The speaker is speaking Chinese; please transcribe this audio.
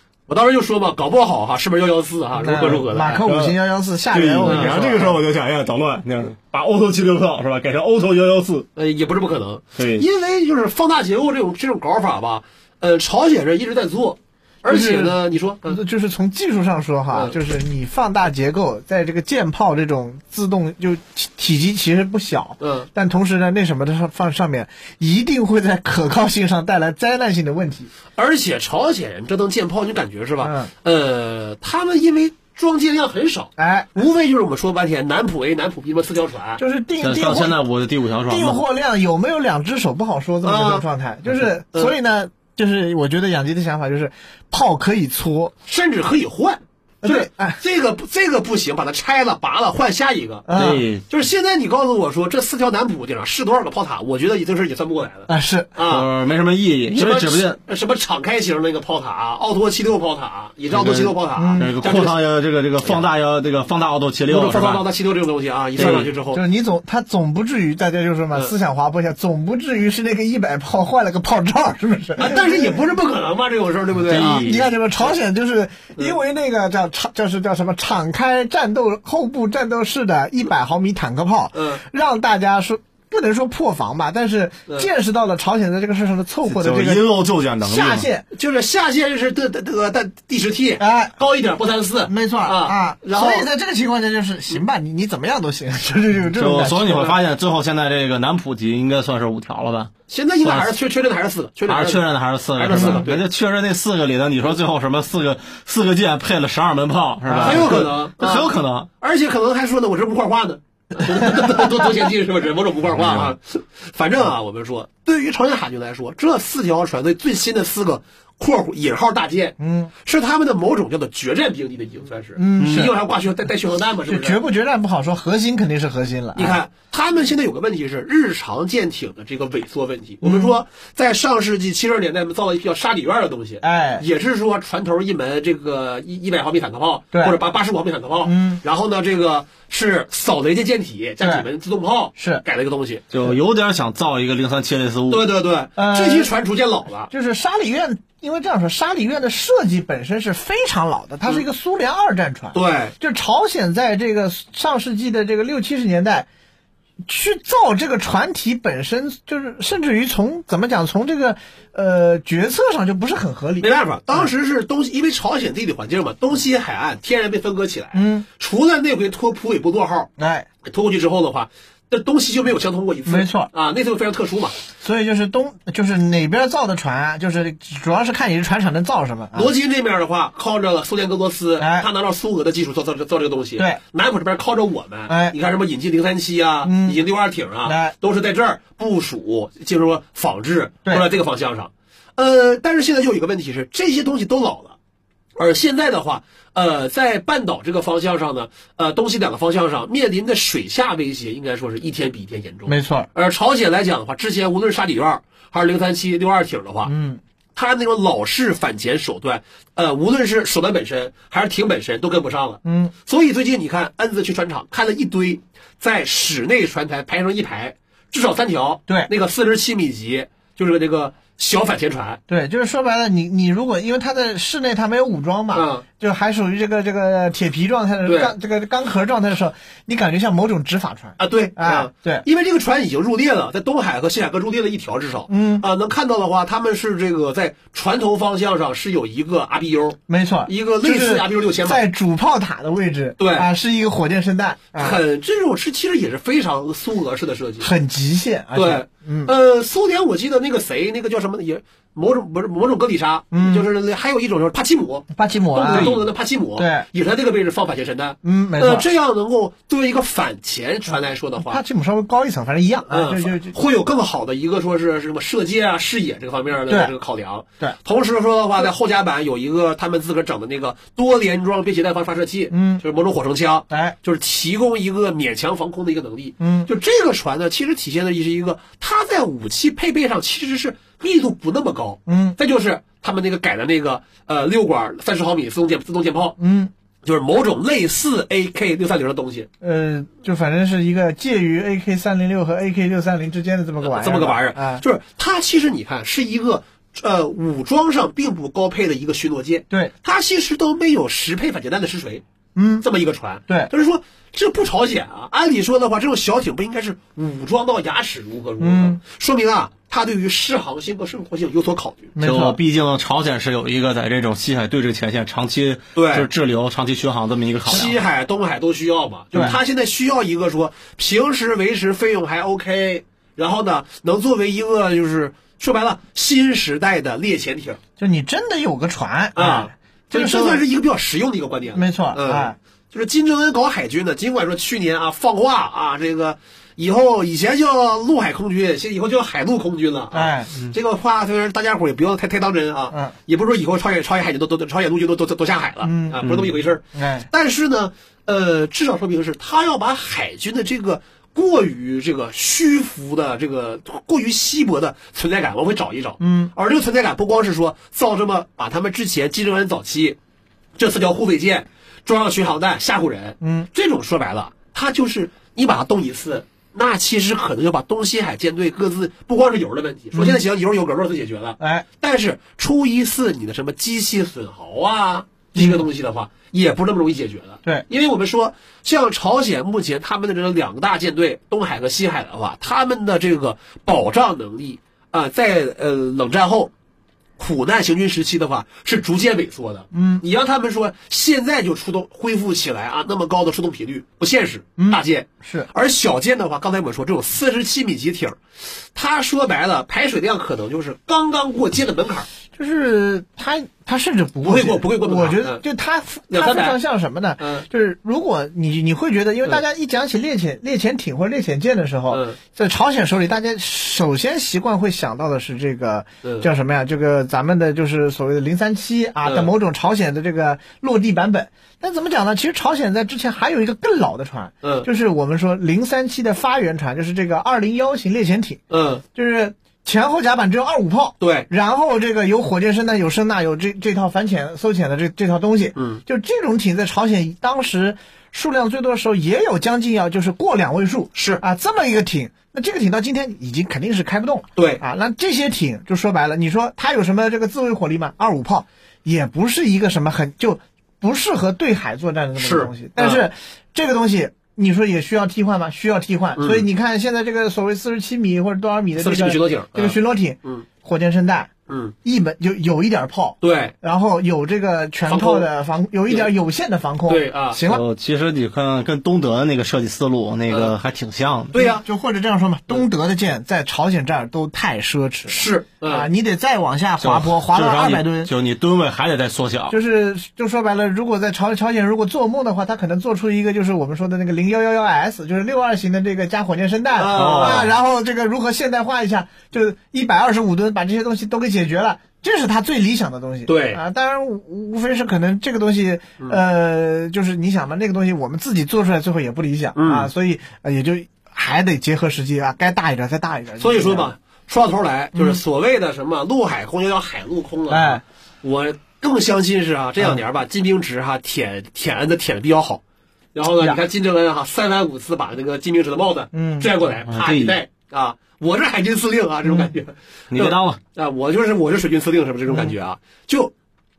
我当时就说嘛，搞不好哈，是不是幺幺四哈，如何如何嗯的马克五型幺幺四下对，联，我跟你然后说，这个时候我就想，哎呀，捣乱，那样把 Auto 七六炮是吧，改成 Auto 幺幺四，呃，也不是不可能，对因为就是放大结构这种这种搞法吧，呃，朝鲜人一直在做，而且呢，你说，嗯就是从技术上说哈，嗯就是你放大结构，在这个舰炮这种自动就体体积其实不小，嗯，但同时呢，那什么的上放上面一定会在可靠性上带来灾难性的问题。而且朝鲜人这灯舰炮，你感觉是吧？嗯呃，他们因为装舰量很少，哎，无非就是我们说半天南浦 A、南浦 B 什么四条船，就是定像定像货现在我的第五条船订嘛，货量有没有两只手不好说这么一啊种状态，就是所以呢，就是我觉得养鸡的想法就是炮可以搓，甚至可以换，就是对哎这个不这个不行，把它拆了、拔了，换下一个。啊对，就是现在你告诉我说这四条南浦顶上是多少个炮塔，我觉得这事儿也算不过来了啊是啊。呃，没什么意义，什因为么指不定什么敞开型那个炮塔，奥托七六炮塔，也是奥托七六炮塔，嗯这个但是扩张要这个这个放大要这个放大 Auto 七不六是是放到吧？到七六这个东西啊，一上上去之后就，是你总他总不至于大家就说嘛，嗯思想滑坡一下，总不至于是那个一百炮换了个炮罩是不是？啊，但是也不是不可能吧，这种事儿对不对啊对？你看什么？朝鲜就是因为那个叫敞，就是叫什么敞开战斗后部战斗式的一百毫米坦克炮，嗯让大家说不能说破防吧，但是嗯见识到了朝鲜在这个事上的凑合的就这因个陋就简能力嘛下限。 就是下限是这这个但 D 十 T，哎高一点波三四，没错啊然后所以在这个情况下就是行吧，你你怎么样都行， 就是有这种就感觉。所以你会发现，最后现在这个南普及应该算是五条了吧？现在应该还是确确认的还是四个，确认还是确认的的还是四个？还是四个吧对人家确认那四个里头，你说最后什么四个四个舰配了十二门炮是吧？很有可能啊这很有可能。而且可能还说呢，我这不块化呢， 多多先进是不是？某种不块化啊。 反正啊，我们说，对于朝鲜海军来说，这四条船队最新的四个（括弧引号大舰），嗯，是他们的某种叫做决战兵力的已经算是，嗯，是要还挂血带带血航弹嘛，是就不决是？不决战不好说，核心肯定是核心了。你看，他们现在有个问题是日常舰艇的这个萎缩问题。我嗯们说，在上世纪七十年代，我们造了一批叫沙里院的东西，哎也是说船头一门这个一一百毫米坦克炮，对或者八八十五毫米坦克炮，嗯，然后呢，这个是扫雷的舰体加几门自动炮，是改了一个东西，就有点想造一个零三七类似五，对对对，呃这批船逐渐老了，就是沙里院，因为这样说，沙里院的设计本身是非常老的，它是一个苏联二战船。对，就朝鲜在这个上世纪的这个六七十年代，去造这个船体本身，就是甚至于从怎么讲，从这个呃决策上就不是很合理没。办法，当时是东西，因为朝鲜地理环境嘛，东西海岸天然被分割起来，嗯，除了那回脱普韦布诺号哎，拖过去之后的话。那东西就没有相通过一次，没错啊，那次非常特殊嘛。所以就是东，就是哪边造的船啊，就是主要是看你这船厂能造什么。啊、罗津这面的话，靠着苏联、俄罗斯，哎他拿到苏俄的技术造造造这个东西。对，南浦这边靠着我们。哎嗯你看什么引进零三七啊，引进六二挺啊哎，都是在这儿部署，就是说仿制，都对在这个方向上。呃，但是现在就有一个问题是，这些东西都老了。而现在的话，呃，在半岛这个方向上呢，呃，东西两个方向上面临的水下威胁，应该说是一天比一天严重。没错，而朝鲜来讲的话，之前无论是沙里院儿还是零三七六二艇的话，嗯，它那种老式反潜手段，呃，无论是手段本身还是艇本身都跟不上了，嗯，所以最近你看恩子去船厂看了一堆，在室内船台排成一排，至少三条，对那个四十七米级就是那个小反潜船，对，就是说白了，你你如果因为它在室内它没有武装嘛，嗯就还属于这个这个铁皮状态的时对候钢这个钢壳状态的时候，你感觉像某种执法船。啊，对哎对因为这个船已经入列了，在东海和西海各入列了一条至少，嗯啊，能看到的话，他们是这个在船头方向上是有一个 RBU，没错，一个类似就是 RBU 六千吧在主炮塔的位置，对啊，是一个火箭升弹，啊，很这种是其实也是非常苏俄式的设计。很极限，而且嗯对，呃，苏联我记得那个谁，那个叫什么也某种不是某种格里沙，嗯，就是还有一种就是帕奇姆，巴基姆东啊德，东德的帕奇姆，对也在这个位置放反前神单，嗯，没呃，错，这样能够作为一个反前传来说的帕话，基姆稍微高一层，反正一样啊，嗯就就，就会有更好的一个说是什么射界啊、视野这个方面对的这个考量。对，同时说的话，在后甲板有一个他们自个儿整的那个多联装便携带方发射器，嗯就是某种火绳枪，哎，就是提供一个勉强防空的一个能力。嗯就这个船呢，其实体现的是一个它在武器配备上其实是密度不那么高。嗯再就是他们那个改的那个呃六管三十毫米自动舰自动舰炮，嗯，就是某种类似 AK 六三零的东西，呃，就反正是一个介于 AK 三零六和 AK 六三零之间的这么个玩意儿吧，这么个玩意儿，啊，就是它其实你看是一个呃武装上并不高配的一个巡逻舰，对，它其实都没有实配反舰弹的实锤，嗯，这么一个船，对就是说这不朝鲜啊，按理说的话，这种小艇不应该是武装到牙齿如何如何，嗯说明啊，它对于适航性和生活性有所考虑，没就错，毕竟朝鲜是有一个在这种西海对峙前线长期对就是滞留、长期巡航这么一个考量。西海、东海都需要嘛，就对是它现在需要一个说平时维持费用还 OK，然后呢，能作为一个就是说白了新时代的猎潜艇。就你真的有个船哎啊，这这个个时这候算是一个比较实用的一个观点了。没错嗯，啊就是金正恩搞海军呢，尽管说去年啊放话啊，这个以后以前叫陆海空军，现在以后叫海陆空军了。啊哎，这个话虽然大家伙儿也不要太太当真啊，嗯也不是说以后朝鲜朝鲜海军都都朝鲜陆军都都都都下海了、嗯啊，不是那么一回事儿。哎，但是呢，呃，至少说明是他要把海军的这个过于这个虚浮的这个过于稀薄的存在感往回找一找。嗯，而这个存在感不光是说造这么把他们之前金正恩早期这四条护卫舰装上巡航弹吓唬人，嗯，这种说白了，它就是你把它动一次。那其实可能要把东西海舰队各自不光是油的问题，说现在行油有梗，肉就解决了，哎，但是出一次你的什么机器损耗啊，这个东西的话，也不是那么容易解决的。对， 因为我们说，像朝鲜目前他们的这两个大舰队，东海和西海的话，他们的这个保障能力啊、在呃冷战后。苦难行军时期的话是逐渐萎缩的，嗯，你让他们说现在就出动恢复起来啊，那么高的出动频率不现实，大舰是而小舰的话，刚才我们说这种四十七米级艇，它说白了排水量可能就是刚刚过舰的门槛儿，就是他，他甚至不不会去过不会过门槛我觉得嗯就他，两他三非百常像什么呢？嗯就是如果你你会觉得，因为嗯大家一讲起猎潜猎潜艇或者猎潜舰的时候嗯，在朝鲜手里，大家首先习惯会想到的是这个嗯叫什么呀？这个咱们的就是所谓的零三七啊嗯的某种朝鲜的这个落地版本。但怎么讲呢？其实朝鲜在之前还有一个更老的船，嗯就是我们说零三七的发源船，就是这个二零幺型猎潜艇，嗯，就是前后甲板只有二五炮，对，然后这个有火箭声呐，有声呐，有这这套反潜搜潜的这这套东西，嗯，就这种艇在朝鲜当时数量最多的时候，也有将近要就是过两位数，是啊，这么一个艇，那这个艇到今天已经肯定是开不动了，对啊，那这些艇就说白了，你说它有什么这个自卫火力吗？二五炮也不是一个什么很就不适合对海作战的那么个是嗯东西，但是这个东西。你说也需要替换吗？需要替换，嗯所以你看现在这个所谓四十七米或者多少米的这个47米巡逻艇这个嗯巡逻艇，嗯，火箭声带，嗯，一门有有一点炮，对，然后有这个全套的防，有一点有限的防空，对啊行了，嗯呃，其实你看，跟东德那个设计思路那个还挺像的。对呀、就或者这样说嘛，东德的舰在朝鲜这儿都太奢侈了是，啊，嗯，你得再往下就滑坡，滑到就是二让你百吨。就你吨位还得再缩小。就是就说白了，如果在朝朝鲜如果做梦的话，他可能做出一个就是我们说的那个零幺幺幺 S，就是六二型的这个加火箭声弹、哦啊，然后这个如何现代化一下，就一百二十五吨把这些东西都给解决了，这是他最理想的东西。对嗯啊，当然无无非是可能这个东西，呃，就是你想嘛，那个东西我们自己做出来最后也不理想、嗯啊，所以、呃也就还得结合实际啊，该大一点再大一点。所以说嘛，说到头来就是所谓的什么陆海空要要海陆空了，嗯哎，嗯我更相信是啊，这两年吧，金兵池哈舔舔恩的舔的比较好，然后呢，呀你看金正恩哈啊三番五次把那个金兵池的帽子嗯嗯拽过来，啪这一戴啊，我是海军司令啊，这种感觉。你别当了，啊，我就是我是水军司令什么这种感觉啊，就